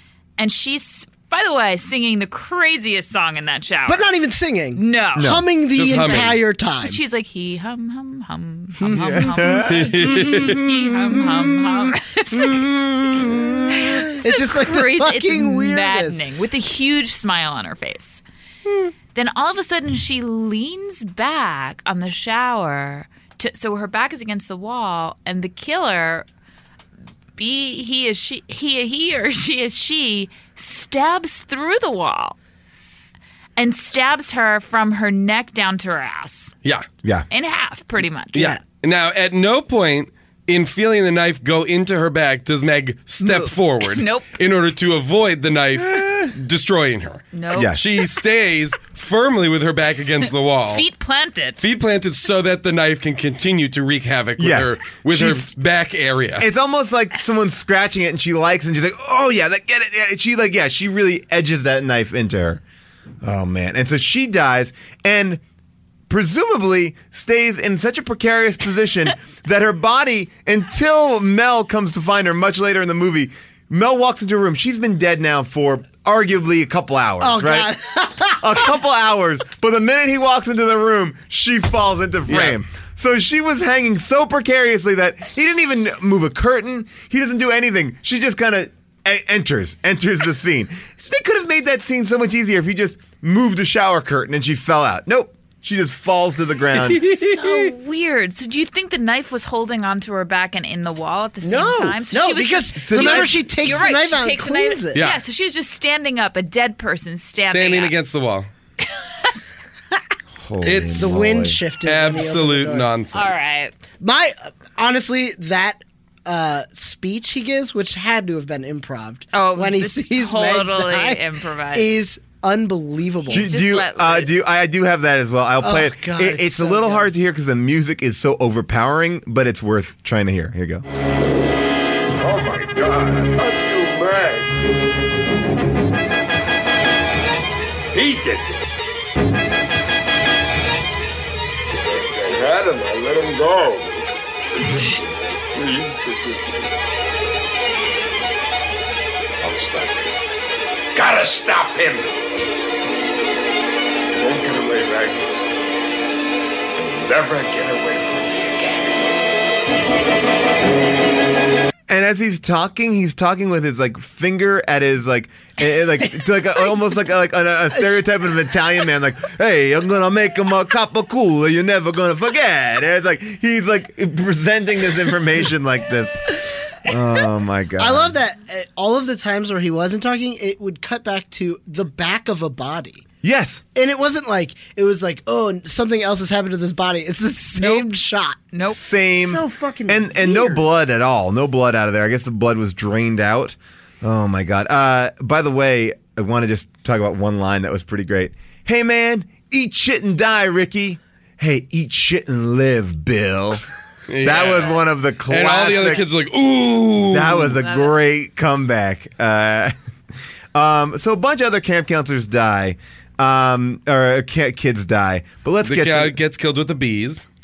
And she's, by the way, singing the craziest song in that shower. But not even singing. no. Humming the Just humming. entire time. But she's like, he hum, hum, hum, hum, hum, hum. he hum, hum, hum. It's like It's just like the crazy. fucking it's weirdest. maddening with a huge smile on her face. Then all of a sudden she leans back on the shower. To, so her back is against the wall, and the killer, be he is she, he he or she is she, stabs through the wall, and stabs her from her neck down to her ass Yeah. Yeah. in half, pretty much. Yeah. Now, at no point in feeling the knife go into her back does Meg step Move. forward Nope. Eh. in order to avoid the knife destroying her. No. Yeah. She stays firmly with her back against the wall. Feet planted. Feet planted so that the knife can continue to wreak havoc with Yes. her with She's- her back area. It's almost like someone's scratching it and she likes it and she's like, oh yeah, that, get it. Yeah. And she like, yeah, she really edges that knife into her. Oh man. And so she dies and presumably stays in such a precarious position that her body, until Mel comes to find her much later in the movie, Mel walks into a room. She's been dead now for arguably a couple hours, Oh, right? a couple hours. But the minute he walks into the room, she falls into frame. So she was hanging so precariously that he didn't even move a curtain. He doesn't do anything. She just kind of enters, enters the scene. They could have made that scene so much easier if he just moved the shower curtain and she fell out. Nope. She just falls to the ground. so weird. So do you think the knife was holding onto her back and in the wall at the same No, time? So no, she was because just- remember was- she takes you're the right, knife she out and takes the knife- cleans it. Yeah. Yeah. so she was just standing up, a dead person standing. standing up. against the wall. it's The wind shifted. Absolute nonsense. All right. My honestly, that uh, speech he gives, which had to have been improv. Oh, when he this is sees Meg totally die, improvised. is unbelievable. Do, do you, uh, do you, I do have that as well. I'll play Oh, it. God, It- it's It's, a so little hard to hear because the music is so overpowering, but it's worth trying to hear. Here you go. Oh my God! He did it. They had him. I let him go. I'll stop him. Gotta stop him. Won't get away, right? He'll Never get away from me again. And as he's talking, he's talking with his like finger at his like, eh, eh, like to, like a, almost like a, like a, a stereotype of an Italian man. Like, hey, I'm gonna make him a cup of cool, you're never gonna forget. And it's like he's like presenting this information like this. Oh my god! I love that uh, all of the times where he wasn't talking, it would cut back to the back of a body. Yes. And it wasn't like it was like oh something else has happened to this body. It's the same shot. Nope. Same. So fucking and and no blood at all. No blood out of there. I guess the blood was drained out. Oh my god. Uh, by the way, I want to just talk about one line that was pretty great. Hey man, eat shit and die, Ricky. Hey, eat shit and live, Bill. That Yeah. was one of the classic. And all the other kids were like, ooh. That was a That- great comeback. Uh, um, so a bunch of other camp counselors die, um, or ki- kids die. But let's the get cow to, gets killed with the bees.